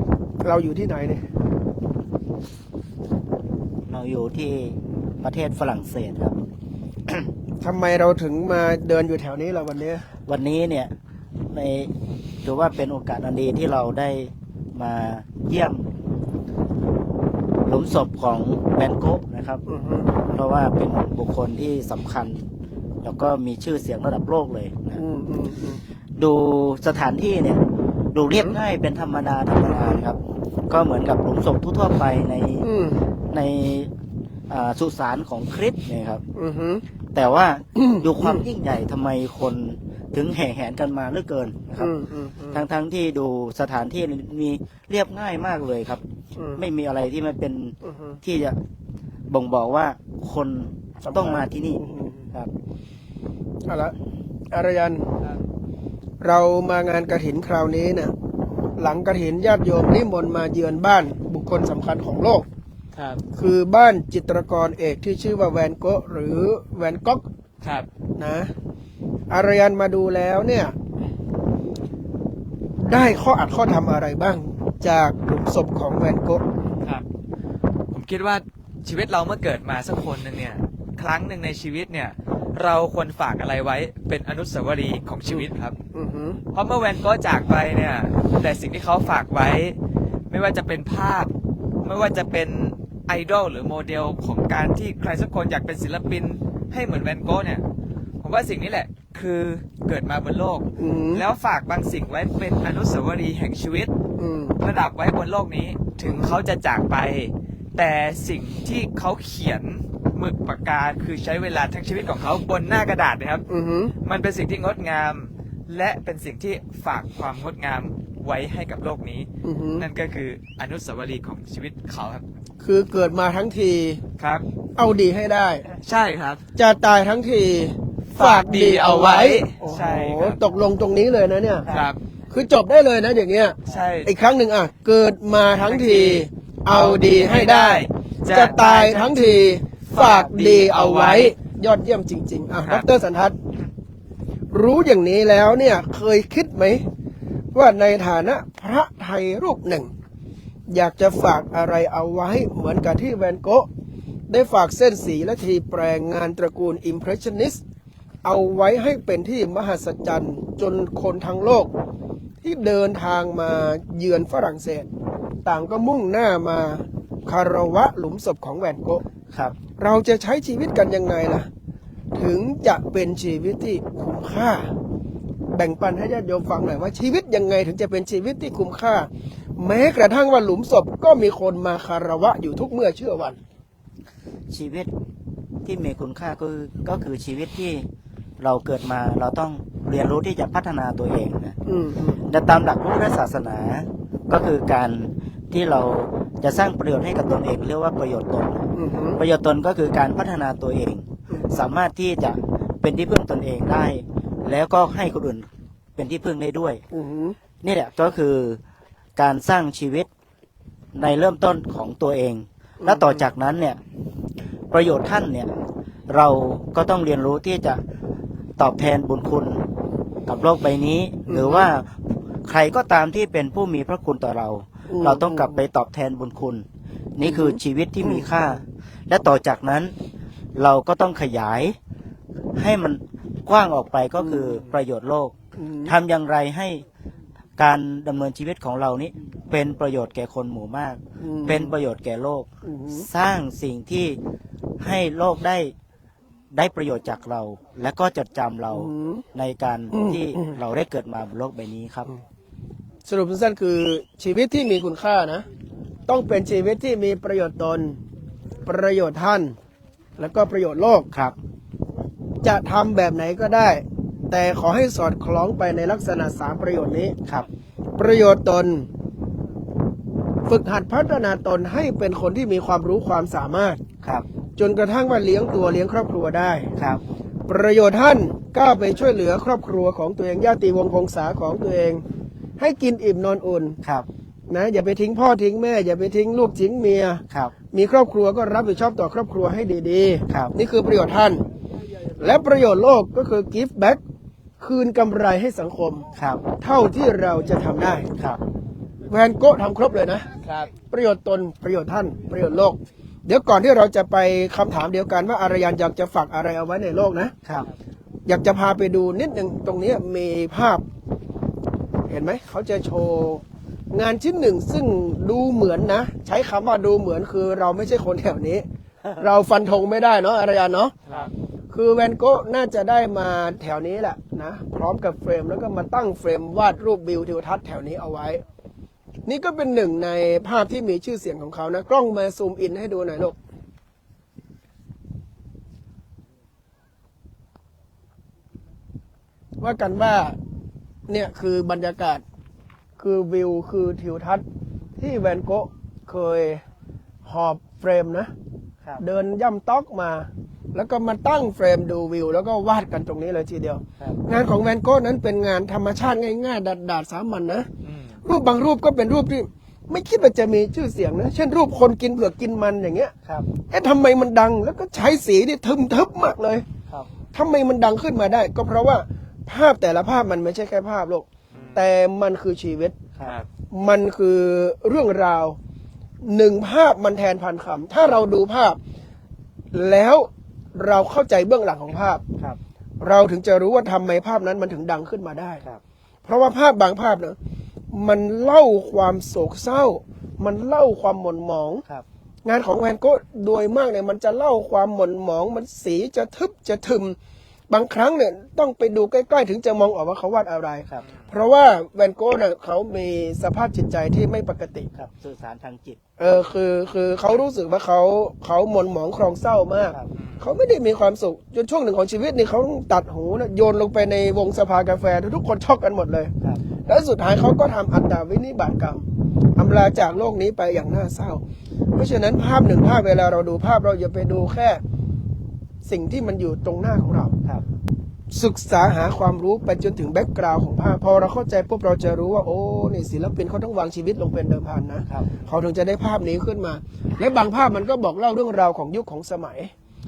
เราอยู่ที่ไหนเนี่ย เราอยู่ที่ประเทศฝรั่งเศสครับ ทำไมเราถึงมาเดินอยู่แถวนี้เราวันนี้ วันนี้เนี่ยในถือว่าเป็นโอกาสอันดีที่เราได้มาเยี่ยมหลุมศพของแบนโกะนะครับอือฮึเพราะว่าเป็นบุคคลที่สำคัญ แล้วก็มีชื่อเสียงระดับโลกเลยนะอืมอืมอืมดูสถานที่เนี่ย ดูเรียบง่ายเป็นธรรมดาธรรมดาครับ ก็เหมือนกับหลุมศพทั่วๆไปในอืมในอ่าสุสานของคริสต์เนี่ยครับ อือฮึแต่ว่าดูความยิ่งใหญ่ทำไมคนถึงแห่แหนกันมาเหลือเกินนะครับอืมอืมอืมทั้งทั้งที่ดูสถานที่มีเรียบง่ายมากเลยครับ อืมไม่มีอะไรที่มันเป็นอือฮึที่จะบ่งบอกว่าคนต้องมาที่นี่อืม ครับ เอาละอารยัน เรามางานกระถินคราวนี้เนี่ยหลังกระถินญาติโยมนิมนต์มาเยือนบ้านบุคคลสำคัญของโลก ครับ คือบ้านจิตรกรเอกที่ชื่อว่าแวนโกะหรือแวนก๊อกครับ นะอารยันมาดูแล้วเนี่ย ได้ข้ออัดข้อทำอะไรบ้าง จากหลุมศพของแวนโกะครับ ผมคิดว่าชีวิตเราเมื่อเกิดมาสักคนหนึ่งเนี่ย ครั้งหนึ่งในชีวิตเนี่ย เราควรฝากอะไรไว้เป็นอนุสาวรีย์ของชีวิตครับอือหือ เพราะเมื่อแวนโก็จากไปเนี่ย แต่สิ่งที่เขาฝากไว้ ไม่ว่าจะเป็นภาพ ไม่ว่าจะเป็นไอดอลหรือโมเดลของการที่ใครสักคนอยากเป็นศิลปิน ให้เหมือนแวนโก้เนี่ย ผมว่าสิ่งนี้แหละ คือเกิดมาบนโลก อือหือแล้วฝากบางสิ่งไว้เป็นอนุสาวรีย์แห่งชีวิต อืม ระดับไว้บนโลกนี้ถึงเขาจะจากไป แต่สิ่งที่เขาเขียนหมึกปากกาคือใช้เวลาทั้งชีวิตของเขาบนหน้ากระดาษนะครับ อือหือ มันเป็นสิ่งที่งดงาม และเป็นสิ่งที่ฝากความงดงามไว้ให้กับโลกนี้ อือหือนั่นก็คืออนุสาวรีย์ของชีวิตเขาครับคือเกิดมาทั้งที ครับ เอาดีให้ได้ ใช่ครับ จะตายทั้งทีฝากดีเอาไว้ใช่โอ้คโหรับ ตกลงตรงนี้เลยนะเนี่ย ครับ คือจบได้เลยนะอย่างเงี้ย ใช่ อีกครั้งหนึ่งอะ เกิดมาทั้งที เอาดีให้ได้ จะตายทั้งที ฝากดีเอาไว้ ยอดเยี่ยมจริง ๆ อะดรสันทัศน์ รู้อย่างนี้แล้วเนี่ยเคยคิดไหม ว่าในฐานะพระไทยรูปหนึ่ง อยากจะฝากอะไรเอาไว้เหมือนกับที่แวนโกะได้ฝากเส้นสีและทีแปลงงานตระกูลอิมเพรสชันนิสเอาไว้ให้เป็นที่มหัศจรรย์จนคนทั้งโลก ที่เดินทางมาเยือนฝรั่งเศส ต่างก็มุ่งหน้ามาคารวะหลุมศพของแวนโกะครับ เราจะใช้ชีวิตกันยังไงล่ะ ถึงจะเป็นชีวิตที่คุ้มค่า แบ่งปันให้ญาติโยมฟังหน่อยว่าชีวิตยังไงถึงจะเป็นชีวิตที่คุ้มค่า แม้กระทั่งว่าหลุมศพก็มีคนมาคารวะอยู่ทุกเมื่อเชื่อวัน ชีวิตที่มีคุณค่าก็คือก็คือชีวิตที่เราเกิดมาเราต้องเรียนรู้ที่จะพัฒนาตัวเองนะอืมอืมแต่ตามหลักพุทธศาสนาก็คือการที่เราจะสร้างประโยชน์ให้กับตนเอง เรียกว่าประโยชน์ตนอืมอืมประโยชน์ตนก็คือการพัฒนาตัวเอง สามารถที่จะเป็นที่พึ่งตนเองได้ แล้วก็ให้คนอื่นเป็นที่พึ่งได้ด้วยอืมนี่แหละก็คือการสร้างชีวิตในเริ่มต้นของตัวเอง และต่อจากนั้นเนี่ยประโยชน์ท่านเนี่ยเราก็ต้องเรียนรู้ที่จะตอบแทนบุญคุณกับโลกใบนี้ หรือว่าใครก็ตามที่เป็นผู้มีพระคุณต่อเรา เราต้องกลับไปตอบแทนบุญคุณ นี่คือชีวิตที่มีค่า และต่อจากนั้น เราก็ต้องขยายให้มันกว้างออกไปก็คือประโยชน์โลกอืมทำอย่างไรให้การดำเนินชีวิตของเรานี้ เป็นประโยชน์แก่คนหมู่มากอืมเป็นประโยชน์แก่โลกอืมสร้างสิ่งที่ให้โลกได้ได้ประโยชน์จากเรา และก็จดจำเราอืมในการอืมที่อืมเราได้เกิดมาบนโลกใบนี้ครับ สรุปสั้นๆคือชีวิตที่มีคุณค่านะ ต้องเป็นชีวิตที่มีประโยชน์ตนประโยชน์ท่าน แล้วก็ประโยชน์โลกครับ จะทำแบบไหนก็ได้ แต่ขอให้สอดคล้องไปในลักษณะสามประโยชน์นี้ ครับ ประโยชน์ตน ฝึกหัดพัฒนาตนให้เป็นคนที่มีความรู้ความสามารถ ครับ จนกระทั่งว่าเลี้ยงตัวเลี้ยงครอบครัวได้ ครับ ประโยชน์ท่านก้าวไปช่วยเหลือครอบครัวของตัวเองญาติวงศ์พงษาของตัวเอง ให้กินอิ่มนอนอุ่น ครับ นะอย่าไปทิ้งพ่อทิ้งแม่ อย่าไปทิ้งลูกทิ้งเมีย ครับ มีครอบครัวก็รับผิดชอบต่อครอบครัวให้ดีครับนี่คือประโยชน์ท่าน และประโยชน์โลกก็คือ give back คืนกำไรให้สังคม ครับ เท่าที่เราจะทำได้ ครับ แวนโก้ทำครบเลยนะ ครับ ประโยชน์ตนประโยชน์ท่าน ประโยชน์โลก เดี๋ยวก่อนที่เราจะไปคำถามเดียวกันว่าอารยันอยากจะฝากอะไรเอาไว้ในโลกนะ ครับ อยากจะพาไปดูนิดหนึ่งตรงนี้มีภาพ เห็นไหม เขาจะโชว์ งานชิ้นหนึ่งซึ่งดูเหมือนนะ ใช้คำว่าดูเหมือนคือเราไม่ใช่คนแถวนี้ เราฟันธงไม่ได้เนาะอารยันเนาะครับคือแวนโก้น่าจะได้มาแถวนี้แหละนะ พร้อมกับเฟรมแล้วก็มาตั้งเฟรมวาดรูปวิวทิวทัศน์แถวนี้เอาไว้ นี่ก็เป็นหนึ่งในภาพที่มีชื่อเสียงของเขานะ กล้องมาซูมอินให้ดูหน่อยลูกว่ากันว่าเนี่ยคือบรรยากาศ คือวิวคือทิวทัศน์ที่แวนโก้เคยหอบเฟรมนะ ครับ เดินย่ำต๊อกมา แล้วก็มาตั้งเฟรมดูวิว แล้วก็วาดกันตรงนี้เลยทีเดียว ครับ งานของแวนโก้นั้นเป็นงานธรรมชาติง่ายๆดาดๆสามัญนะ อืม รูปบางรูปก็เป็นรูปที่ ไม่คิดว่าจะมีชื่อเสียงนะ เช่นรูปคนกินเผือกกินมันอย่างเงี้ย ครับ เอ๊ะทำไมมันดังแล้วก็ใช้สีนี่ทึมทึบมากเลยครับ ทำไมมันดังขึ้นมาได้ ก็เพราะว่าภาพแต่ละภาพมันไม่ใช่แค่ภาพโลก แต่มันคือชีวิต ครับ มันคือเรื่องราวหนึ่งภาพมันแทนพันคำถ้าเราดูภาพ แล้วเราเข้าใจเบื้องหลังของภาพ ครับ เราถึงจะรู้ว่าทำไมภาพนั้นมันถึงดังขึ้นมาได้ ครับ เพราะว่าภาพบางภาพเนะมันเล่าความโศกเศร้า มันเล่าความหม่นหมอง ครับ งานของแวนโก้โดยมากเนี่ยมันจะเล่าความหม่นหมอง มันสีจะทึบจะทึม บางครั้งเนี่ยต้องไปดูใกล้ๆ ถึงจะมองออกว่าเขาวาดอะไร ครับ เพราะว่าแวนโก้เนี่ยเขามีสภาพจิตใจที่ไม่ปกติ ครับสื่อสารทางจิต เออคือคือเขารู้สึกว่าเขาเขาหม่นหมองครองเศร้ามาก ครับเขาไม่ได้มีความสุขจนช่วงหนึ่งของชีวิตนี่เขาต้องตัดหูนะโยนลงไปในวงสภากาแฟทุกคนช็อกกันหมดเลย ครับ แล้วสุดท้ายเขาก็ทำอัตตาวินิบาตกรรมอำลาจากโลกนี้ไปอย่างน่าเศร้า เพราะฉะนั้นภาพหนึ่งภาพเวลาเราดูภาพเราอย่าไปดูแค่ สิ่งที่มันอยู่ตรงหน้าของเราครับ ศึกษาหาความรู้ไปจนถึงแบ็กกราวด์ของภาพพอเราเข้าใจปุ๊บเราจะรู้ว่าโอ้นี่ศิลปินเขาต้องวางชีวิตลงเป็นเดิมพันนะครับ เขาถึงจะได้ภาพนี้ขึ้นมา และบางภาพมันก็บอกเล่าเรื่องราวของยุคของสมัย